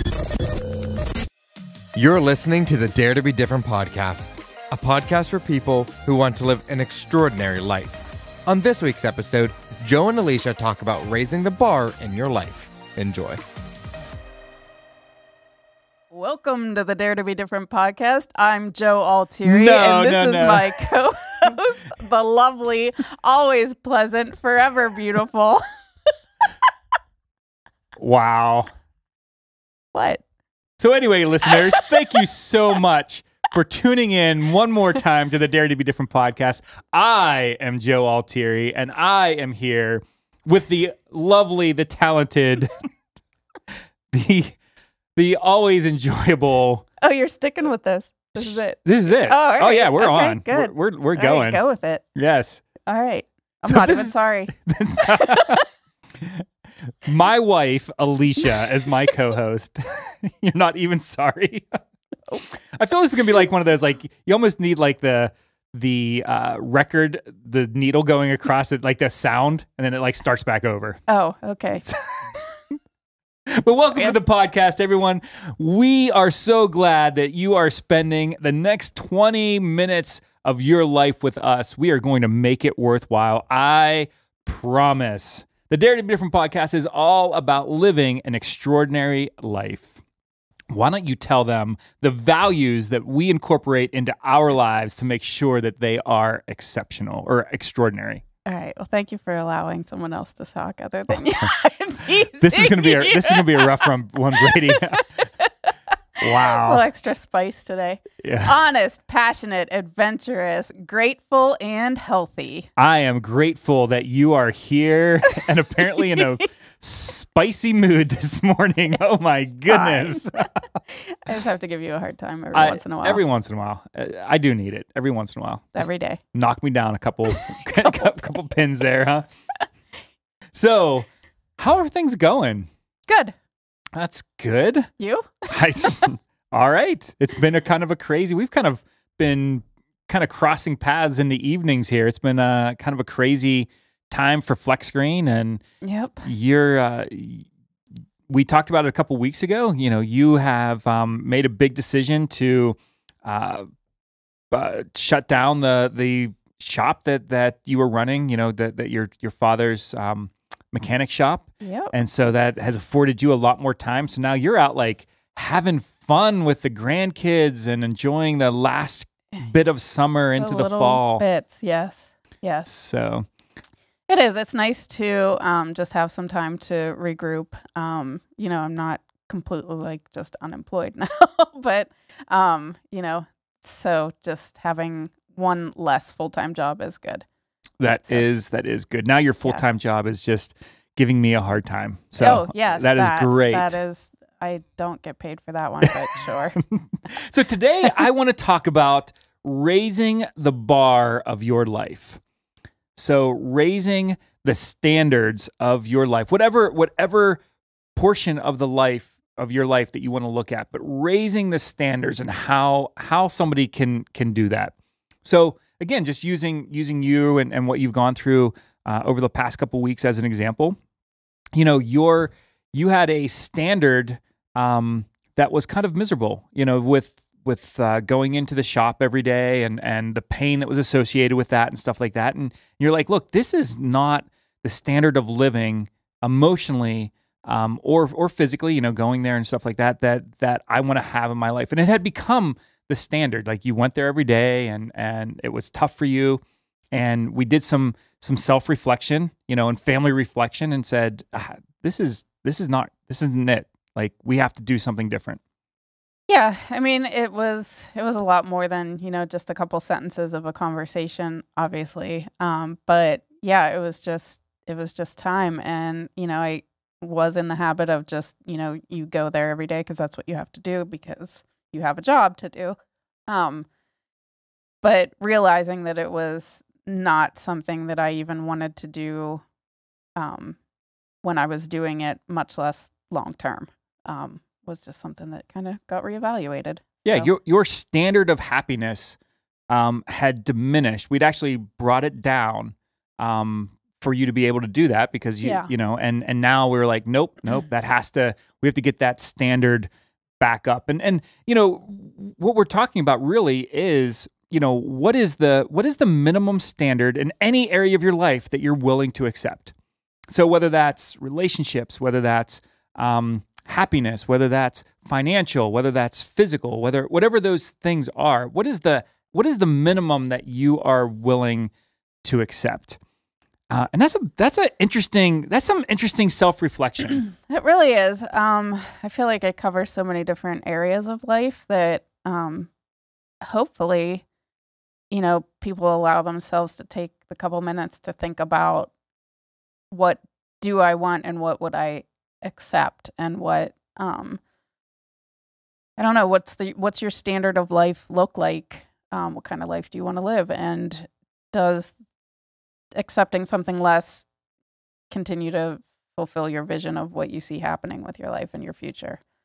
You're listening to the Dare to Be Different podcast, a podcast for people who want to live an extraordinary life. On this week's episode, Joe and Alisha talk about raising the bar in your life. Enjoy. Welcome to the Dare to Be Different podcast. I'm Joe Altieri, No, and this no, is no. my co-host, the lovely, always pleasant, forever beautiful. Wow. what? So anyway, listeners, thank you so much for tuning in one more time to the Dare to Be Different podcast. I am Joe Altieri, and I am here with the lovely, the talented, the the always enjoyable. Oh, you're sticking with this. This is it. This is it. Oh, all oh yeah, we're Okay, on. good. We're we're, we're right, going. go with it. Yes. All right. I'm So not even is- sorry. my wife Alisha as my co-host. You're not even sorry. I feel this is gonna be like one of those like you almost need like the the uh, record, the needle going across it, like the sound, and then it like starts back over. Oh, okay. But welcome to the podcast, everyone. We are so glad that you are spending the next 20 minutes of your life with us. We are going to make it worthwhile. I promise. The Dare to Be Different podcast is all about living an extraordinary life. Why don't you tell them the values that we incorporate into our lives to make sure that they are exceptional or extraordinary? All right. Well, thank you for allowing someone else to talk other oh. than you. This is gonna be a, this is gonna be a rough one, one Brady. a little wow. extra spice today. Yeah. Honest, passionate, adventurous, grateful, and healthy. I am grateful that you are here and apparently in a spicy mood this morning. Oh my goodness. I just have to give you a hard time every I- once in a while. Every once in a while. Uh, I do need it. Every once in a while. Every day. knock me down a couple couple, couple pins there, huh? So, how are things going? Good. That's good. You? I, all right. It's been a kind of a crazy. We've kind of been kind of crossing paths in the evenings here. It's been a kind of a crazy time for Flex Screen, and Yep. you're. Uh, we talked about it a couple weeks ago. You know, you have um, made a big decision to uh, uh, shut down the the shop that that you were running. You know, that that your your father's um, mechanic shop Yep. and so that has afforded you a lot more time. So now you're out like having fun with the grandkids and enjoying the last bit of summer into the, little fall. bits. Yes. Yes. So It is. It's nice to um, just have some time to regroup. Um, you know, I'm not completely like just unemployed now, but um, you know, so just having one less full time job is good. that So- is that is good. Now your full time job is just giving me a hard time. So oh yes, that is great. That is. I don't get paid for that one, but sure. so today I want to talk about raising the bar of your life. So raising the standards of your life, whatever whatever portion of the life of your life that you want to look at, but raising the standards and how how somebody can can do that. So again, just using using you and, and what you've gone through uh, over the past couple weeks as an example, you know, your you had a standard um, that was kind of miserable, you know, with with uh, going into the shop every day and and the pain that was associated with that and stuff like that. And you're like, look, this is not the standard of living emotionally um, or or physically, you know, going there and stuff like that that that I want to have in my life. And it had become the standard. Like you went there every day and and it was tough for you. And we did some some self reflection, you know, and family reflection, and said, ah, this is this is not this isn't it. Like we have to do something different. Yeah, I mean, it was it was a lot more than you know just a couple sentences of a conversation, obviously. Um, but yeah, it was just it was just time, and you know, I was in the habit of just you know you go there every day because that's what you have to do because you have a job to do. Um, but realizing that it was not something that I even wanted to do, um, when I was doing it, much less long term. Um, was just something that kind of got reevaluated. Yeah, So- your your standard of happiness um, had diminished. We'd actually brought it down um, for you to be able to do that because you Yeah. you know, and and now we're like, nope, nope, that has to. We have to get that standard back up. And and you know what we're talking about really is you know what is the what is the minimum standard in any area of your life that you're willing to accept. So whether that's relationships, whether that's um, happiness, whether that's financial, whether that's physical, whether whatever those things are, what is the what is the minimum that you are willing to accept? Uh, and that's a that's an interesting that's some interesting self reflection. It really is. Um, I feel like I cover so many different areas of life that um, hopefully, you know, people allow themselves to take the couple minutes to think about what do I want and what would I accept and what um, I don't know what's the what's your standard of life look like? Um, what kind of life do you want to live? And does accepting something less continue to fulfill your vision of what you see happening with your life and your future?